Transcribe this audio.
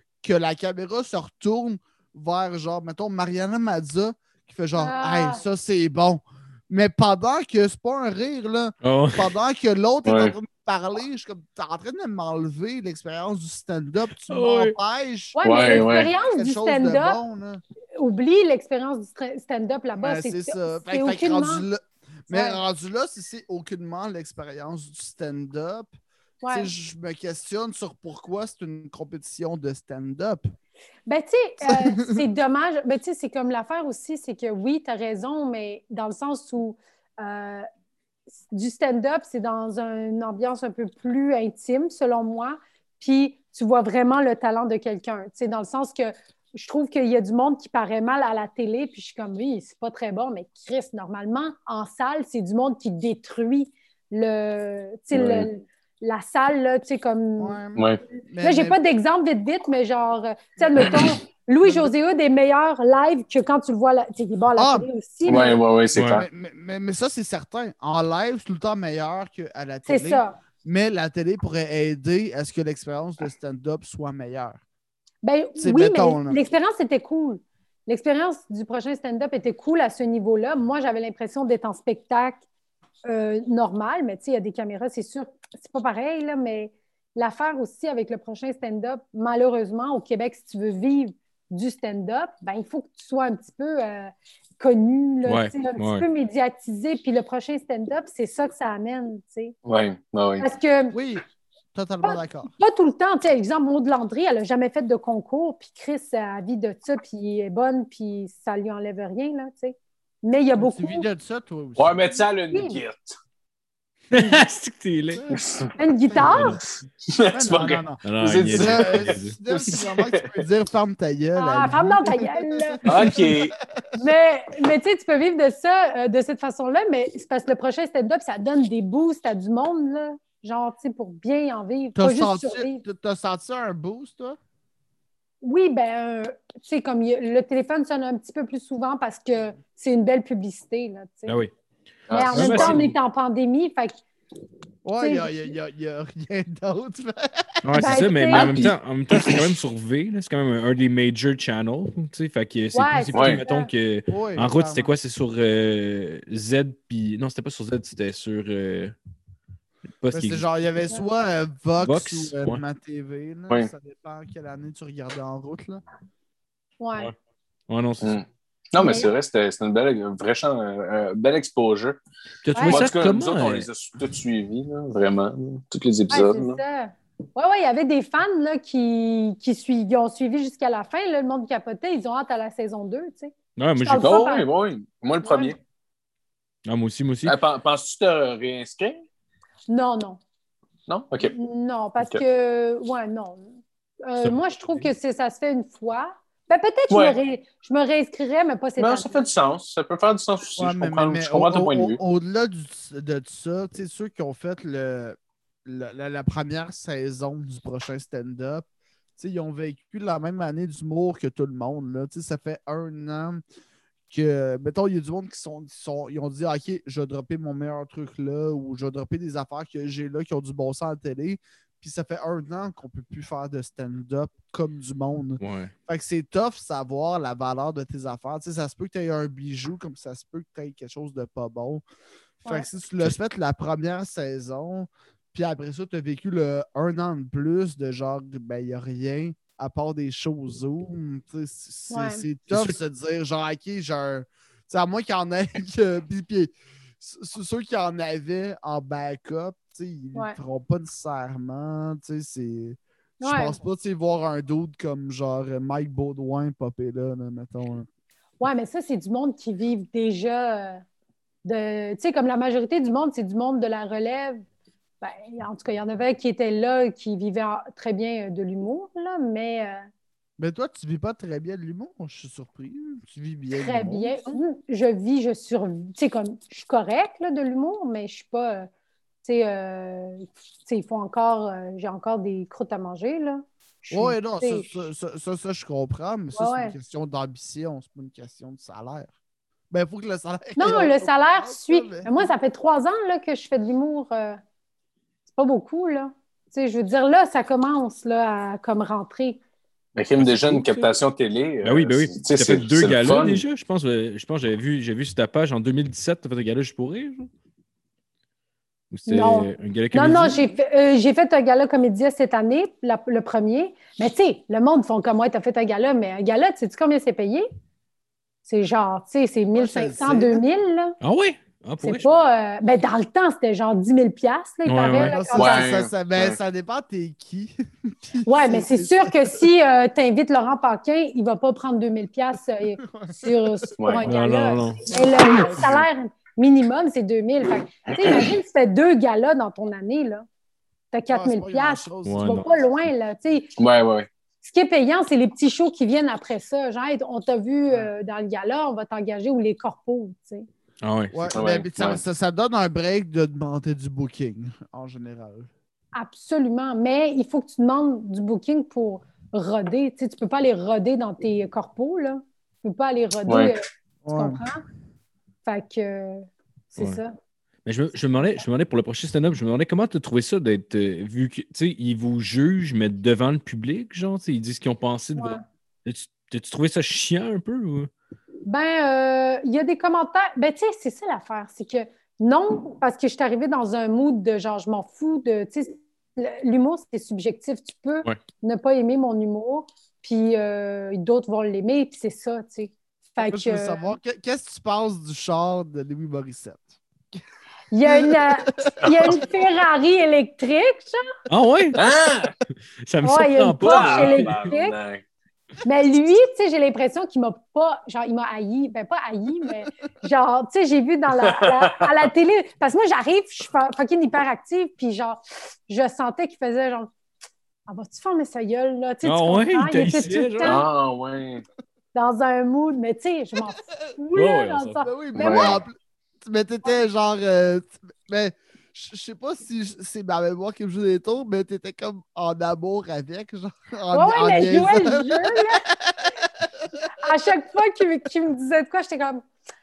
que la caméra se retourne vers, genre, mettons, Mariana Mazza, qui fait genre, Ah. hey, ça, c'est bon. Mais pendant que c'est pas un rire, là, Oh. pendant que l'autre est en Ouais. train de parler, je suis comme, t'es en train de m'enlever l'expérience du stand-up, tu Ouais. m'empêches. Ouais, mais Ouais, ouais. l'expérience Quelque du chose de stand-up, bon, là. oublie l'expérience du stra- stand-up là-bas. Ben, c'est ça. Fait, que- C'est fait que aucunement. rendu là- mais Ouais. rendu là, si c'est aucunement l'expérience du stand-up, tu sais, Ouais. je me questionne sur pourquoi c'est une compétition de stand-up. Ben, tu sais, euh, c'est dommage. Ben, tu sais, c'est comme l'affaire aussi, c'est que oui, tu as raison, mais dans le sens où euh, du stand-up, c'est dans une ambiance un peu plus intime, selon moi. Puis tu vois vraiment le talent de quelqu'un. Tu sais, dans le sens que je trouve qu'il y a du monde qui paraît mal à la télé, puis je suis comme, oui, c'est pas très bon, mais Chris, normalement, en salle, c'est du monde qui détruit le, tu sais, Ouais. le- la salle, là, tu sais, comme. Ouais. Mais- Là, j'ai mais- pas d'exemple vite vite, mais genre, euh, tu sais, admettons, Louis-José Hood est meilleur live que quand tu le vois, là. tu sais, il est bon à la Ah! télé aussi, Ouais, mais ouais, ouais, c'est Ouais. clair. mais, mais- mais- mais ça, c'est certain. En live, c'est tout le temps meilleur qu'à la c'est télé. ça. Mais la télé pourrait aider à ce que l'expérience de stand-up soit meilleure. Ben C'est oui, béton, là. mais l'expérience était cool. L'expérience du prochain stand-up était cool à ce niveau-là. Moi, j'avais l'impression d'être en spectacle euh, normal, mais tu sais, il y a des caméras, c'est sûr, c'est pas pareil, là, mais l'affaire aussi avec le prochain stand-up, malheureusement, au Québec, si tu veux vivre du stand-up, ben, il faut que tu sois un petit peu euh, connu, là, Ouais, tu sais, un petit ouais. peu médiatisé. Puis le prochain stand-up, c'est ça que ça amène. tu sais. Ouais, ouais, ouais. Parce que Oui, totalement d'accord. pas tout le temps. Tu sais, exemple, Maud Landry, elle n'a jamais fait de concours, puis Chris a vie de ça, puis elle est bonne, puis ça lui enlève rien, là, tu sais. Mais il y a beaucoup. Tu vis de ça, toi aussi. Ouais, mais tu sais, elle a une Oui. guite. c'est que t'es laid. Une guitare? C'est pas non, grave. non, non. Alors, Vous êtes il y a- Là, il y euh, a- c'est vraiment que tu peux dire ferme ta gueule. Ah, Ali. ferme dans ta gueule! OK. Mais, mais tu sais, tu peux vivre de ça euh, de cette façon-là, mais c'est parce que le prochain stand-up, ça donne des boosts à du monde, là. Genre, tu sais, pour bien en vivre. Pas T'as juste senti, survivre. t'as- t'as senti un boost, toi? Oui, ben, euh, tu sais, comme il y a- le téléphone sonne un petit peu plus souvent parce que c'est une belle publicité, là, tu sais. Ben Ah oui. Mais Ah, en c'est même vrai, temps, on c'est- est en pandémie, fait que Ouais, Tu il n'y a, sais, y a- y a rien d'autre. Ouais, Ben, c'est ça, mais, tu sais- mais en, Ah, même puis- temps, en même temps, c'est quand même sur V, là, c'est quand même un, un des major channels. tu sais, Fait que c'est Ouais, plus, c'est plus, Ouais. mettons, que. Ouais, En route, c'était clairement. quoi C'est sur euh, Z, puis. Non, c'était pas sur Z, c'était sur. euh, le poste Ben, qui c'est existe. genre, il y avait soit euh, Vox, Vox, ou euh, ouais. Ma TV. là. Ouais. Ça dépend quelle année tu regardais en route. Là. Ouais. Ouais. Ouais, non, c'est Mm. Hmm. ça. Non, mais c'est vrai, c'était c'était une belle, un vrai champ, un, un bel exposure. Tu as trouvé Ouais. Moi, en ça tout cas, nous autres, comment on euh, les a tous suivis, là, vraiment, là, tous les Ouais, épisodes. c'est là. ça. Ouais, ouais, il y avait des fans là, qui, qui sui- ils ont suivi jusqu'à la fin. Là, le monde capotait. Ils ont hâte à la saison 2. Tu sais. Ouais, moi, Je j'ai- parle- ah, Oh, oui, oui. Moi, le premier. moi aussi, moi aussi. Ah, pen- Penses-tu te réinscrire? Non, non. Non? OK. Non, parce Ok. que. Ouais, non. Euh, Ça- moi, je trouve que c'est- ça se fait une fois. Ben, peut-être que Ouais. je, me ré- je me réinscrirais, mais pas cette Non, année. ça fait du sens. Ça peut faire du sens aussi. Ouais, je mais- comprends, mais- je comprends ton au- point de au- vue. Au-delà du- de ça, tu sais, ceux qui ont fait le, la, la- la première saison du prochain stand-up, tu sais, ils ont vécu la même année d'humour que tout le monde. Là. Tu sais, Ça fait un an que, mettons, il y a du monde qui sont, qui sont- ils ont dit, OK, je vais dropper mon meilleur truc là, ou je vais dropper des affaires que j'ai là qui ont du bon sens à la télé. Puis ça fait un an qu'on peut plus faire de stand-up comme du monde. Ouais. Fait que c'est tough savoir la valeur de tes affaires. Tu sais, ça se peut que tu aies un bijou, comme ça se peut que tu aies quelque chose de pas bon. Fait Ouais. que si tu l'as fait la première saison, puis après ça, tu as vécu le un an de plus de genre, ben, il n'y a rien à part des choses Zoom. Tu sais, c'est- c'est Ouais. c'est tough de se dire, genre, OK, j'ai un- Tu sais, à moins qu'il y en ait que. Puis, puis, c- ceux qui en avaient en backup, tu sais, ils ne Ouais. le feront pas nécessairement. Tu sais, c'est. Je Ouais. pense pas, tu sais, voir un dude comme genre euh, Mike Baudouin popper là, là, mettons. là. Ouais, mais ça, c'est du monde qui vivent déjà euh, de. Tu sais, comme la majorité du monde, c'est du monde de la relève. Ben, en tout cas, il y en avait qui étaient là, qui vivaient en- très bien euh, de l'humour, là, mais euh, Mais toi, tu vis pas très bien de l'humour, je suis surpris. Tu vis bien. de très l'humour. bien. Je vis, je survis. Tu sais, comme, je suis correcte, là, de l'humour, mais je suis pas. euh, tu sais, euh, tu sais, il faut encore. euh, J'ai encore des croûtes à manger, là. Je suis- Ouais, non, tu sais, ça, ça, ça, ça, ça, je comprends, mais ça, Ouais, c'est ouais. une question d'ambition, c'est pas une question de salaire. Ben, il faut que le salaire. Non, le salaire suit. Mais- Mais Moi, ça fait trois ans là, que je fais de l'humour. euh, C'est pas beaucoup, là. Tu sais, je veux dire, là, ça commence là, à comme rentrer. Mais Kim, déjà une captation télé. Ben oui, ben oui. euh, tu sais, T'as c'est- fait deux c'est le galas fun. déjà, je pense. euh, Je pense que j'avais vu, j'ai vu sur ta page en 2017, t'as fait un gala juste pour rire. genre? Ou c'était Non. un gala Non, comédie? non, j'ai fait, euh, j'ai fait un gala comédia cette année, la- le premier. Mais tu sais, le monde font comme moi, t'as fait un gala, mais un gala, tu sais-tu combien c'est payé? C'est genre, tu sais, c'est Ouais, 1500, je le sais. 2000, là. Ah ouais? Ah, pour C'est vrai, je- pas. euh, ben, dans le temps, c'était genre 10 000 là, il Ouais, paraît, ouais. là, Non, ça, quand Ouais. ça, ça- ben, ouais. ça dépend, t'es qui. Puis Ouais, mais c'est sûr que si tu invites Laurent Paquin, il va pas prendre 2000 pièces euh, sur, sur Ouais. un Ah Non, gala. non, non. Mais le, le salaire minimum, c'est 2000. Fait que, tu sais, imagine, tu fais deux galas dans ton année, là. T'as Ah, c'est 4000 pas pièces. grand-chose. Ouais, Tu non. vas pas loin, là. Tu sais, Ouais, ouais, ouais. ce qui est payant, c'est les petits shows qui viennent après ça. Genre, Hey, on t'a vu euh, dans le gala, on va t'engager ou les corpos, tu sais. Ah ouais. Ouais, c'est- mais- ouais, mais ça, ouais. ça- ça donne un break de demander du booking, en général. Absolument. Mais il faut que tu demandes du booking pour roder. Tu sais, tu peux pas aller roder dans tes corpos, là. Tu peux pas aller roder. Ouais. euh, Tu Ouais. comprends? Fait que euh, c'est Ouais. ça. Mais je me, je me demandais, je me demandais pour le prochain stand-up, je me demandais comment tu as trouvé ça d'être euh, vu que tu sais, ils vous jugent, mais devant le public, genre, tu sais, ils disent ce qu'ils ont pensé de Ouais. votre- T'as-tu- T'as-tu trouvé ça chiant un peu? ou- Ben, euh, il y a des commentaires. Ben, tu sais, c'est ça l'affaire. C'est que non, parce que je suis arrivée dans un mood de genre, je m'en fous de. Tu sais, le- l'humour, c'est subjectif. Tu peux Ouais. ne pas aimer mon humour, puis euh, d'autres vont l'aimer, puis c'est ça, tu sais. Fait Moi, je veux que, savoir, que- qu'est-ce que tu penses du char de Louis Morissette? il y, a une, euh, il y a une Ferrari électrique, genre. Ah ouais? Ah! Ça me Ouais, il y a surprend une pas. Porsche électrique. tabarnak. Mais lui, tu sais, j'ai l'impression qu'il m'a pas, genre, il m'a haï. Ben, pas haï, mais genre, tu sais, j'ai vu dans la, à la, à la télé. Parce que moi, j'arrive, je suis fa- fucking hyperactive, puis genre, je sentais qu'il faisait genre, ah, vas-tu fermer sa gueule, là? Tu sais, Ah tu ouais, il comprends? il était t'haïssait, tout le genre. temps Ah, ouais. dans un mood, mais tu sais, je m'en fous, Ouais, là, ouais, dans on le s'en sens. Ben oui, Ouais. mais moi, en plus, mais t'étais genre. euh, tu- mais je je sais pas si j- c'est ma mémoire qui me joue des tours, mais t'étais comme en amour avec, genre. En, Ouais, en ouais, mais je niaisant. jouais le jeu, là. À chaque fois qu'il me- qu'il me disait de quoi, j'étais comme.